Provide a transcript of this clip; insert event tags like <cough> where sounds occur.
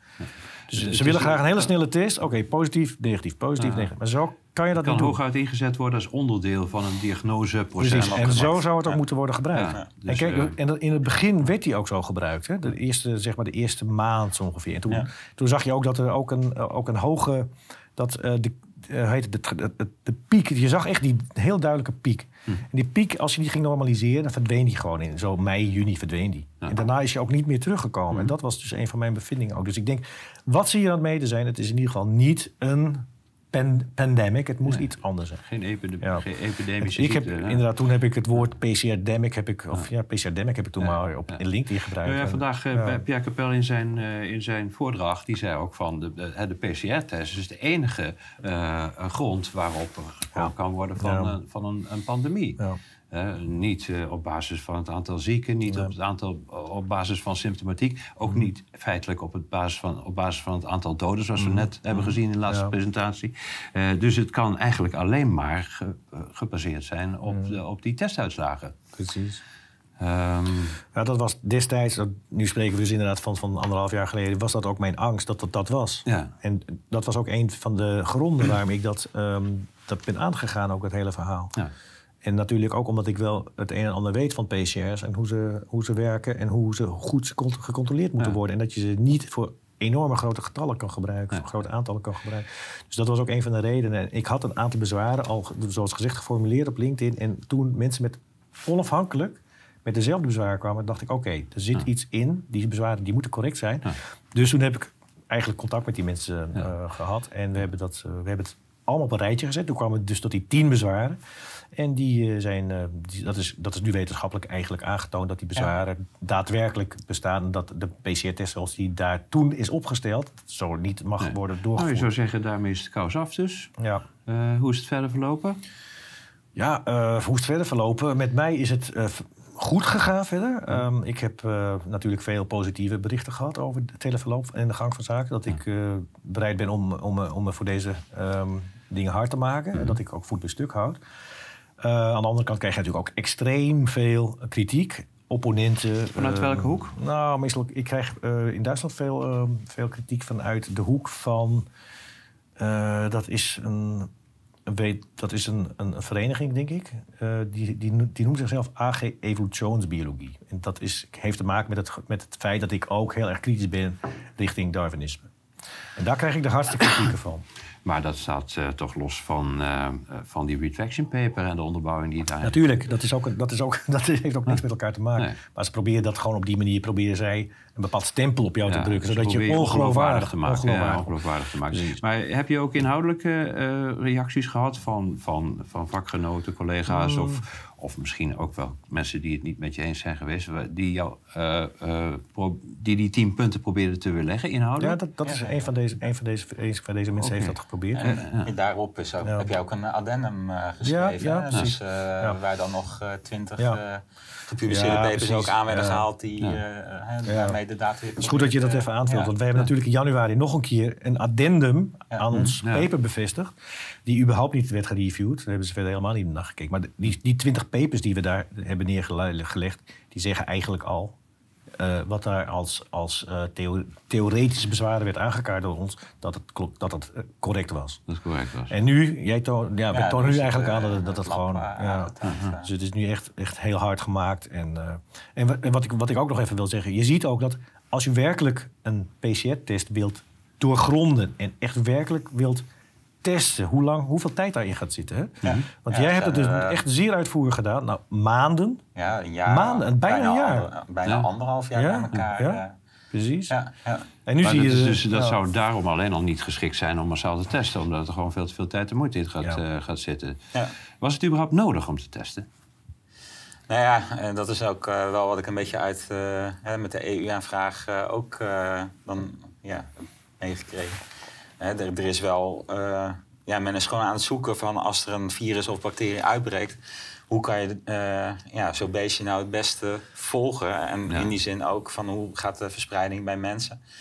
Dus Het ze willen graag een hele snelle test. Oké, positief, negatief, positief, negatief. Maar zo kan je dat kan niet doen. hooguit ingezet worden als onderdeel van een diagnoseproces. Precies, en zo zou het ook moeten worden gebruikt. Ja, en dus, kijk, eh, en in het begin werd die ook zo gebruikt. Hè? De, eerste, zeg maar de eerste maand zo ongeveer. En toen, Ja. toen zag je ook dat er ook een, ook een hoge... Dat, eh, de, eh, heet het, de, de, de, piek, je zag echt die heel duidelijke piek. Hm. En die piek, als je die ging normaliseren, dan verdween die gewoon in. Zo mei, juni verdween die. En daarna is je ook niet meer teruggekomen. Hm. En dat was dus een van mijn bevindingen ook. Dus ik denk, wat ze hier aan het meten zijn, het is in ieder geval niet een pan- pandemic. Het moest iets anders zijn. Geen, epide- Ja. geen epidemische Ik heb, ziekte, inderdaad, toen heb ik het woord PCR-demic, heb ik, of ja, PCR-demic heb ik toen maar op in LinkedIn gebruikt. Nou vandaag eh, ja. bij Pierre Capel in zijn, eh, in zijn voordracht, die zei ook van de, de, de PCR-test is de enige eh, grond waarop er gesproken kan worden van, een, van een, een pandemie. Eh, niet eh, op basis van het aantal zieken, niet op, het aantal, op basis van symptomatiek, ook Mhm. niet feitelijk op, het basis van, op basis van het aantal doden, zoals we Mhm. net hebben gezien in de laatste Ja. presentatie. Eh, dus het kan eigenlijk alleen maar ge- eh, gebaseerd zijn op, Mhm. de, op die testuitslagen. Precies. Ehm, Ja, dat was destijds, dat- nu spreken we dus inderdaad van, van anderhalf jaar geleden, was dat ook mijn angst dat dat, dat was. Ja. En dat was ook een van de gronden waarom ik dat, ehm, dat ben aangegaan, ook het hele verhaal. Ja. En natuurlijk ook omdat ik wel het een en ander weet van PCR's en hoe ze, hoe ze werken en hoe ze goed gecont- gecontroleerd moeten Ja. worden. En dat je ze niet voor enorme grote getallen kan gebruiken, voor grote aantallen kan gebruiken. Dus dat was ook een van de redenen. En ik had een aantal bezwaren al, zoals gezegd, geformuleerd op LinkedIn. En toen mensen met onafhankelijk met dezelfde bezwaren kwamen, dacht ik: oké, er zit iets in. Die bezwaren die moeten correct zijn. Dus toen heb ik eigenlijk contact met die mensen eh, gehad. En we hebben, dat, eh, we hebben het allemaal op een rijtje gezet. Toen kwamen we dus tot die tien bezwaren. En die eh, zijn, eh, die, dat, is, dat is nu wetenschappelijk eigenlijk aangetoond dat die bezwaren daadwerkelijk bestaan. En dat de PCR-test zoals die daar toen is opgesteld, zo niet mag Nee. worden Nou, je doorgevoerd. zou zeggen, daarmee is het kous af dus. Ja. Eh, hoe is het verder verlopen? Ja, hoe is het verder verlopen? Met mij is het v- goed gegaan verder. Ehm, ik heb natuurlijk veel positieve berichten gehad over het hele verloop en de gang van zaken. Dat ik bereid ben om, om, me- om me voor deze ehm, dingen hard te maken. En dat ik ook voet bij stuk houd. Eh, aan de andere kant krijg je natuurlijk ook extreem veel kritiek. Opponenten. Vanuit eh, welke hoek? Nou, meestal, ik krijg eh, in Duitsland veel, ehm, veel kritiek vanuit de hoek van... dat is een, weet, dat is een, een, vereniging, denk ik. Die, die, die noemt zichzelf AG Evolutionsbiologie. En dat is, heeft te maken met het, met het feit dat ik ook heel erg kritisch ben richting Darwinisme. En daar krijg ik de hardste kritieken van. Maar dat staat eh, toch los van, eh, eh, van die retraction paper en de onderbouwing die daar... Natuurlijk, dat, is ook, dat, is ook, <laughs> dat heeft ook niks met elkaar te maken. Nee. Maar ze proberen dat gewoon op die manier, proberen zij een bepaald stempel op jou te drukken. Zodat je ongeloofwaardig, te maken. ongeloofwaardig Ja, ongeloofwaardig te maken. Maar heb je ook inhoudelijke reacties gehad van, van, van vakgenoten, collega's... Mm. Of, of misschien ook wel mensen die het niet met je eens zijn geweest... die, jou, eh, eh, die die tien punten probeerden te weerleggen Ja, inhoudelijk? dat, dat is een van deze, een van deze, een van deze mensen heeft dat geprobeerd. geprobeerd. En daarop is ook, Ja. heb jij ook een addendum eh, geschreven. ja. Dus, eh, Ja. Waar dan nog eh, twintig Ja. Gepubliceerde Ja, papers precies. ook aan werden Ja. gehaald die Ja. eh, daarmee de data weer Het is goed dat je dat even aanvult, want wij hebben natuurlijk in januari nog een keer een addendum aan ons Ja. paper bevestigd, die überhaupt niet werd gereviewd. Daar hebben ze verder helemaal niet naar gekeken. Maar die, die 20 papers die we daar hebben neergelegd, die zeggen eigenlijk al eh, wat daar als, als eh, theo- theoretische bezwaren werd aangekaart door ons, dat het, dat het eh, correct was. Dat het correct was. En nu, jij toont, ja, we Ja, tonen dus nu eigenlijk aan dat het, dat het het gewoon. eh, ja. Dus het is nu echt, echt heel hard gemaakt. En, eh, en en wat, ik, wat ik ook nog even wil zeggen, je ziet ook dat als je werkelijk een PCR-test wilt doorgronden en echt werkelijk wilt testen, hoe lang, hoeveel tijd daarin gaat zitten. Hè? Ja. Want Ja, jij hebt het dus eh, echt zeer uitvoerig gedaan. Nou, maanden. Ja, een jaar. Maanden, bijna een jaar. ander- bijna Ja. anderhalf jaar Ja, bij elkaar. ja. eh. Precies. Ja, ja. En nu maar zie dat, je dus, dat ja. zou daarom alleen al niet geschikt zijn om massaal te testen, omdat er gewoon veel te veel tijd en moeite in gaat, Ja. eh, gaat zitten. Ja. Was het überhaupt nodig om te testen? Nou ja, en dat is ook eh, wel wat ik een beetje uit eh, hè, met de EU-aanvraag eh, ook eh, dan ja, heb meegekregen. Hè, er, er is wel, eh, ja, men is gewoon aan het zoeken van als er een virus of bacterie uitbreekt, hoe kan je eh, ja, zo'n beestje nou het beste volgen? En Ja. in die zin ook van hoe gaat de verspreiding bij mensen?